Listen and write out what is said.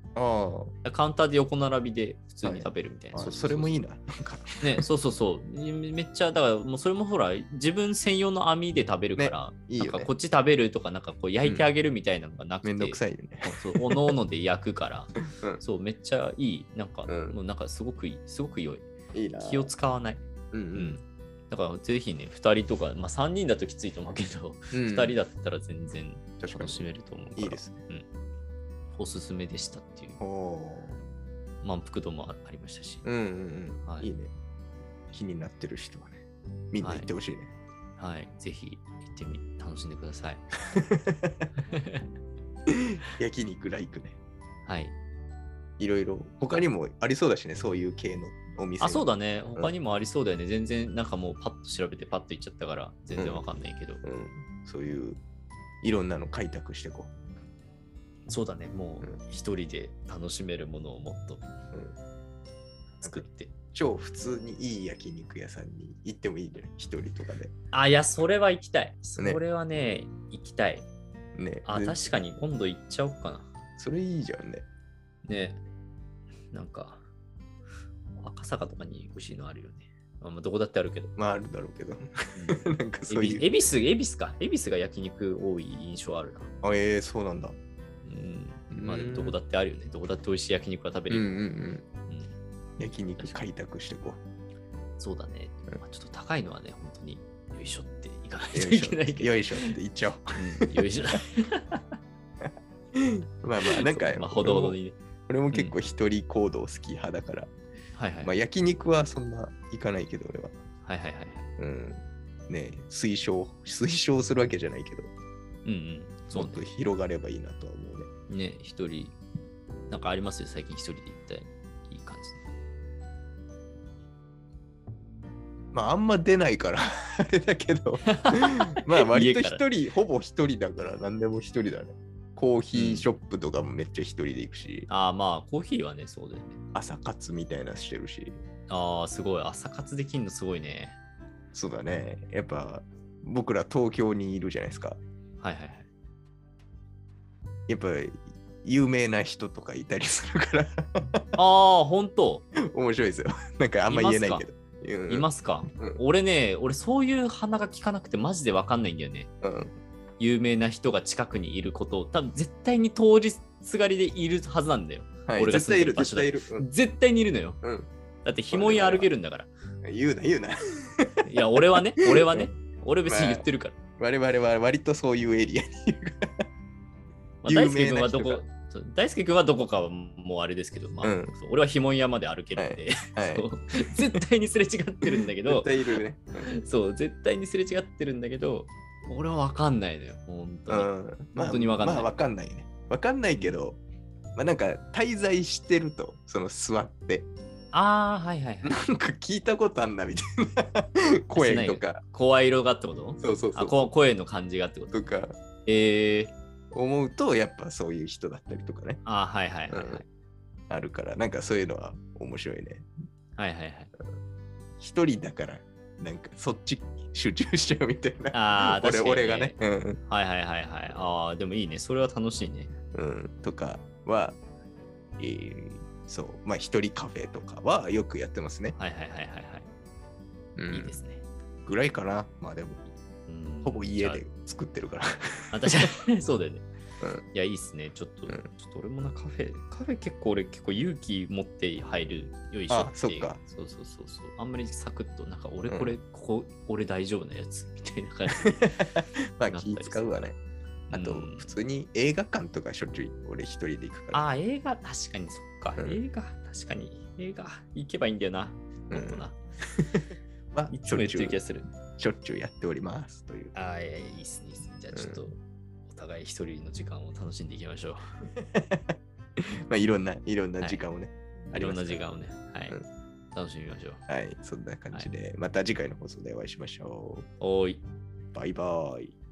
あカウンターで横並びで普通に食べるみたいあな、あ、それもいいいな。なんか、ねそうそうそうめめっちゃだからもうそれもほら自分専用の網で食べるから、いいよねなんかこっち食べるとかなんかこう焼いてあげるみたいなのがなくて、めんどくさいよね。そうおのおので焼くから、うんそうめっちゃいいなんか、うんもうなんかすごくいいすごく良いいいな気を使わない、うんうんだからぜひね2人とか、まあ、3人だときついと思うけど、うん。 2人だったら全然確か楽にしめると思うからいいですね。おすすめでしたっていうおお満腹度もあありましたし、ー。うんうんうん。はいい、いね。気になってる人はね。みんな行ってほしいね。はい、ぜひ行ってみ楽しんでくだ さい焼肉ライクね。はいいろいろ。他にもありそうだしね、そういう系のお店あ、そうだ、だね。他にもありそうだよね。全然、なんかもうパッと調べてパッと行っちゃったから、全然わかんないけど。うん、そういういろんなの開拓していこそうだね。もうう一人で楽しめるものをもっとう、うん、作って。超普通にいい焼肉屋さんに行ってもいいね一人とかであ、いや、それは行きたい。それはね、行きたい。ねあ、で確かに今度行っちゃおうかな。それいいじゃんねねなんか、赤坂とかに美味しいのあるよね。あまあ、どこだってあるけど。まああるだろうけどう んなんかそう恵比いう恵比寿、恵比寿か。恵比寿が焼肉多い印象あるな。あえー、そうなんだうん。うんまあ、でもどこだってあるよね。どこだって美味しい焼肉は食べうんれうる。んうんうん焼肉開拓していこそうだね。まあ、ちょっと高いのはね、本当に、よいしょって行かないうといけないけど。よいしょよいしょって言っちゃおうんよいしょ。うまあまあ なんかまあ、ほどほどにね。俺も結構一人行動好き派だから、はいはい。まあ焼肉はそんな行かないけど俺ははいはいはい。うんね推奨推奨するわけじゃないけどうんうん。そもうっねと広がればいいなとは思うねね、一人、なんかありますよ、最近一人で行ったいい感じ。まああんま出ないから あれだけ どまあ割と家から一人ほぼ一人だから何でも一人だねコーヒーショップとかもめっちゃ一人で行くし、ああ、まあ、コーヒーはね、そうだよね。朝活みたいなしてるしああ、すごい。朝活できんのすごいね。そうだねやっぱ僕ら東京にいるじゃないですかはいはいはい。やっぱ有名な人とかいたりするから ああ、本当面白いですよ なんかあんま言えないけどうんいますか、うん俺ね、俺そういう鼻が効かなくてマジでわかんないんだよね。うん有名な人が近くにいることを、多分絶対に通りすがりでいるはずなんだよ。はい、俺が絶対いる住んでる場絶所だ対いる、絶対にいるのよ。うんうんだって紐に歩けるんだから。言うな言うな いや、俺はね、俺はね、俺別に言ってるから。我々は割とそういうエリアにいるからまあ、有大輔名君なは人どがこ、そう大輔君はどこかはもうあれですけど、まあ、うんそう俺は紐屋まで歩けるんで、はいそう絶対にすれ違ってるんだけ絶ど、対いるね、 うんそう、絶対にすれ違ってるんだけど、俺はわかんないのよ、本当うに。んまあ本当にわかんないまあわかんないね。わかんないけど、まあなんか滞在してると、その座って、 ああ、はいはいはい。なんか聞いたことあんなみたいな声とか、声色がってことそうそうそあうこ声の感じがってこととかええ思うと、やっぱそういう人だったりとかね、あーはいはいはい、はいうんあるから、なんかそういうのは面白いね。はいはいはい。一人だから、なんかそっち集中しちゃうみたいな。ああ、確俺かに、 俺がね、。うんはいはいはいはい。ああ、でもいいね。それは楽しいね。うん、とかは、えーそう、まあ一人カフェとかはよくやってますね。はいはいはいはいはい。うんいいですね。ぐらいかな。まあでも、うんほぼ家で。作ってるから。 あ確かにそうだよね。 うんいや、いいっすね。ちょっうと、んちょっと俺もな、カフェ、カフェ結構俺、結構勇気持って入るよいしょあてそっかそうそうそうそう。あんまりサクッと、なんか俺、うんこれ、ここ、俺大丈夫なやつみたいな感じ。まあ気使うわね。 あとうん、普通に映画館とかしょっちゅう俺一人で行くから。ああ、映画、確かにそっか。うん映画、確かに。映画、行けばいいんだよな。うんもっとな。まあいしつょもっ言っちてゅるう気がする。しょっちゅうやっております。という。ああ、いやいや、いいっすね。いいっすねじゃあ、ちょっと、お互い一人の時間を楽しんでいきましょう。まあいろんな、いろんな時間をね。あいりろまんすな時間をね、はい、うん楽しみましょう。はい、そんな感じで、また次回の放送でお会いしましょおーい、う。バイバイ。